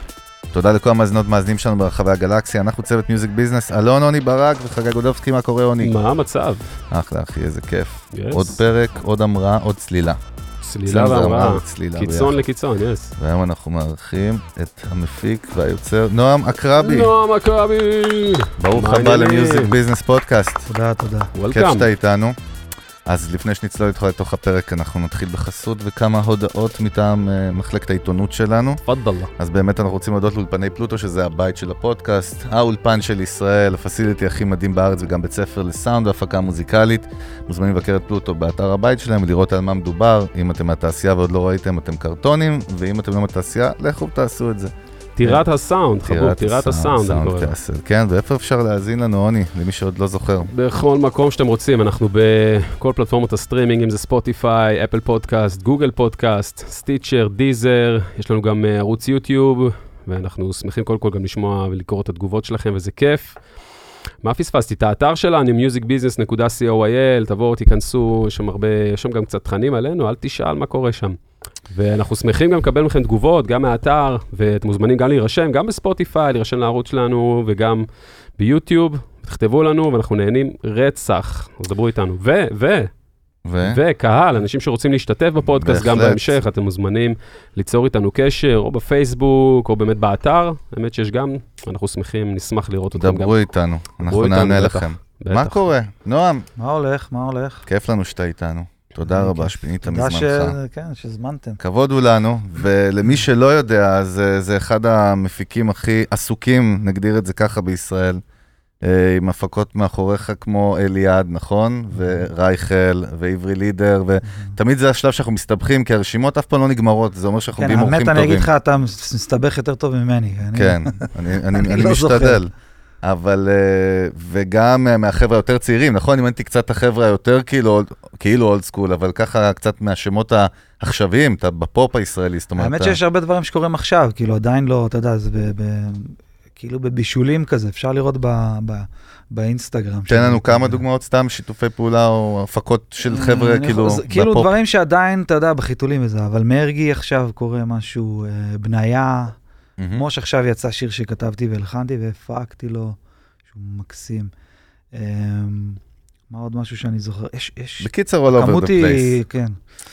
תודה לכל המאזינות מאזינים שלנו ברחבי הגלקסיה, אנחנו צוות מיוזיק ביזנס, אלון עוני ברק וחגי גודובסקי, מה קורה עוני? מה המצב? אחלה אחי, איזה כיף. Yes. עוד פרק, עוד המראה, עוד צלילה. צלילה והמראה, קיצון לקיצון, יס. והיום אנחנו מארחים את המפיק והיוצר נועם אקרבי. נועם אקרבי! ברוך הבא למיוזיק ביזנס פודקאסט. תודה, תודה. כיף שאתה איתנו. אז לפני שנצלול איתך לתוך הפרק, אנחנו נתחיל בחסות וכמה הודעות מטעם uh, מחלקת העיתונות שלנו. תפאדל. אז באמת אנחנו רוצים להודות לאולפני פלוטו, שזה הבית של הפודקאסט, האולפן של ישראל, הפסיליטי הכי מדהים בארץ וגם בית ספר לסאונד והפקה מוזיקלית. מוזמנים לבקר את פלוטו באתר הבית שלהם ולראות על מה מדובר. אם אתם מהתעשייה ועוד לא ראיתם, אתם קרטונים, ואם אתם לא מהתעשייה, לכו ותעשו את זה. טירת הסאונד, חבור, טירת הסאונד. כן, ואיפה אפשר להאזין לנו, עוני, למי שעוד לא זוכר? בכל מקום שאתם רוצים, אנחנו בכל פלטפורמות הסטרימינג, אם זה ספוטיפיי, אפל פודקאסט, גוגל פודקאסט, סטיצ'ר, דיזר, יש לנו גם uh, ערוץ יוטיוב, ואנחנו שמחים קודם כל גם לשמוע ולקרוא את התגובות שלכם, וזה כיף. מה פספסתי? את האתר שלנו, musicbusiness.co.il, תבואו, תיכנסו, יש שם הרבה, יש שם גם קצת תכנים עלינו, אל תשאל מה קורה שם. ואנחנו שמחים גם לקבל מכם תגובות, גם מהאתר, ואתם מוזמנים גם להירשם, גם בספוטיפיי, להירשם לערוץ שלנו, וגם ביוטיוב, תכתבו לנו, ואנחנו נהנים רצח, אז דברו איתנו. ו, ו, ו? וקהל, אנשים שרוצים להשתתף בפודקאסט, גם בהמשך, אתם מוזמנים ליצור איתנו קשר, או בפייסבוק, או באמת באתר, האמת שיש גם, אנחנו שמחים, נשמח לראות אותם גם. דברו איתנו, אנחנו נענה לכם. מה קורה? נועם. מה הולך? מה הולך? כיף לנו שאתה איתנו. תודה רבה שפינית מזמנך. תודה כן, שהזמנתם. כבוד הוא לנו, ולמי שלא יודע, זה, זה אחד המפיקים הכי עסוקים, נגדיר את זה ככה בישראל, אה, עם הפקות מאחוריך כמו אליעד, נכון? ורייכל, ועברי לידר, ותמיד זה השלב שאנחנו מסתבכים, כי הרשימות אף פעם לא נגמרות, זה אומר שאנחנו מביאים כן, אורחים טובים. האמת, אני אגיד לך, אתה מסתבך יותר טוב ממני. כן, אני לא משתדל. אבל, אה, וגם מהחבר'ה היותר צעירים, נכון? אימנתי קצת את החבר'ה היותר כאילו, כאילו אולד סקול, אבל ככה קצת מהשמות העכשוויים, אתה בפופ הישראלי, זאת אומרת... האמת שיש הרבה דברים שקורים עכשיו, כאילו עדיין לא, אתה יודע, זה ב, ב, כאילו בבישולים כזה, אפשר לראות ב, ב, באינסטגרם. תן לנו כמה דוגמאות סתם, שיתופי פעולה או הפקות של חבר'ה, כאילו, בפופ. כאילו דברים שעדיין, אתה יודע, בחיתולים וזה, אבל מרגי עכשיו קורה משהו, אה, בניה. Mm-hmm. כמו שעכשיו יצא שיר שכתבתי והלחנתי והפקתי לו, שהוא מקסים. Um, מה עוד משהו שאני זוכר? יש, יש... בקיצר, all over the place. כן.